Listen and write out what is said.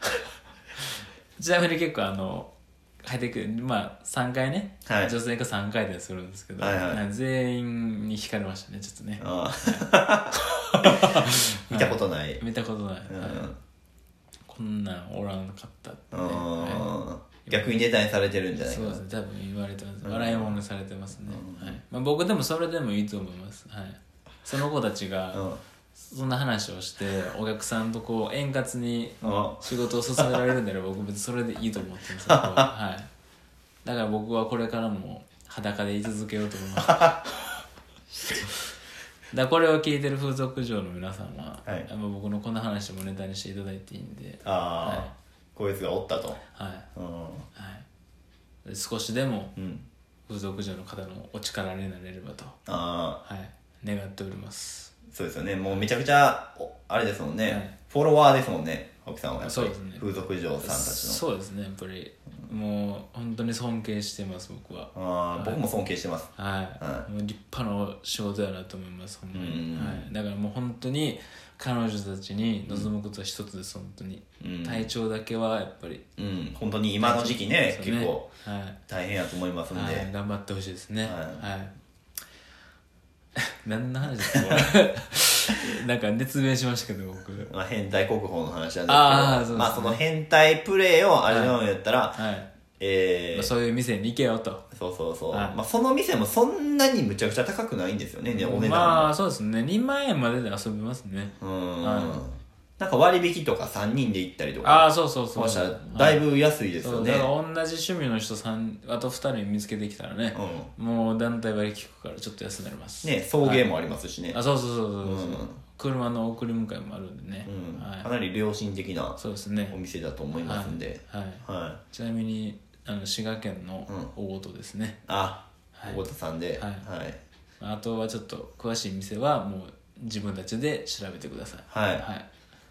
ちなみに結構あの入ってくるまあ3回ね、はい女性が3回転するんですけど、はいはいなんか全員に惹かれましたねちょっとねあー見たことない。見たことない、うん。はいこんなんおらんかったって、ねうんは逆にデザインされてるんじゃいないかそうな。ですね多分言われてます笑い物にされてますね、はいまあ、僕でもそれでもいいと思います、はい、その子たちがうん。そんな話をしてお客さんとこう円滑にうん仕事を進めら れるなら僕別にそれでいいと思ってます、僕ははい、だから僕はこれからも裸で居続けようと思います だからこれを聞いてる風俗嬢の皆さんは、はいあんま僕のこんな話もネタにしていただいていいんで、ああ、はいこいつがおったとはいうんはい、少しでもうん風俗嬢の方のお力になれればと、ああはい、願っておりますそうですよねもうめちゃくちゃおあれですもんね、はいフォロワーですもんね青木さんはやっぱそうりですね風俗嬢さんたちのそうですねやっぱりもう本当に尊敬してます僕はああ僕も尊敬してますはい、はもう立派な仕事やなと思いますほんまに、うんはい、だからもう本当に彼女たちに望むことは一つです本当に、うん体調だけはやっぱりうん本当に今の時期ねそう結構はい、大変やと思いますんで、はい、頑張ってほしいですねははいい、 何の話ですかこ れなんか熱弁しましたけど僕まあ、変態国宝の話なんですけどあーそうですねまあ、その変態プレイをあれのやったら、はいえまあーそういう店に行けよとそうそうそう、はいまあ、その店もそんなにむちゃくちゃ高くないんですよね、ねお値段も、まあそうですね2万円までで遊びますねうん、はなんか割引とか3人で行ったりとかああそうそうそうそうしたらだいぶ安いですそようね、だから同じ趣味の人さんあと2人見つけてきたらね、もう団体割聞くからちょっと安くなりますうんね送迎もありますしね、あそうそうそうそうそう、うん車の送り迎えもあるんでね、うんかは、なり良心的ないそうですおね店だと思いますんで、はいはいちなみにあの滋賀県の大戸ですね、あはい小田さんでは、はいはいあとはちょっと詳しい店はもう自分たちで調べてくださいはい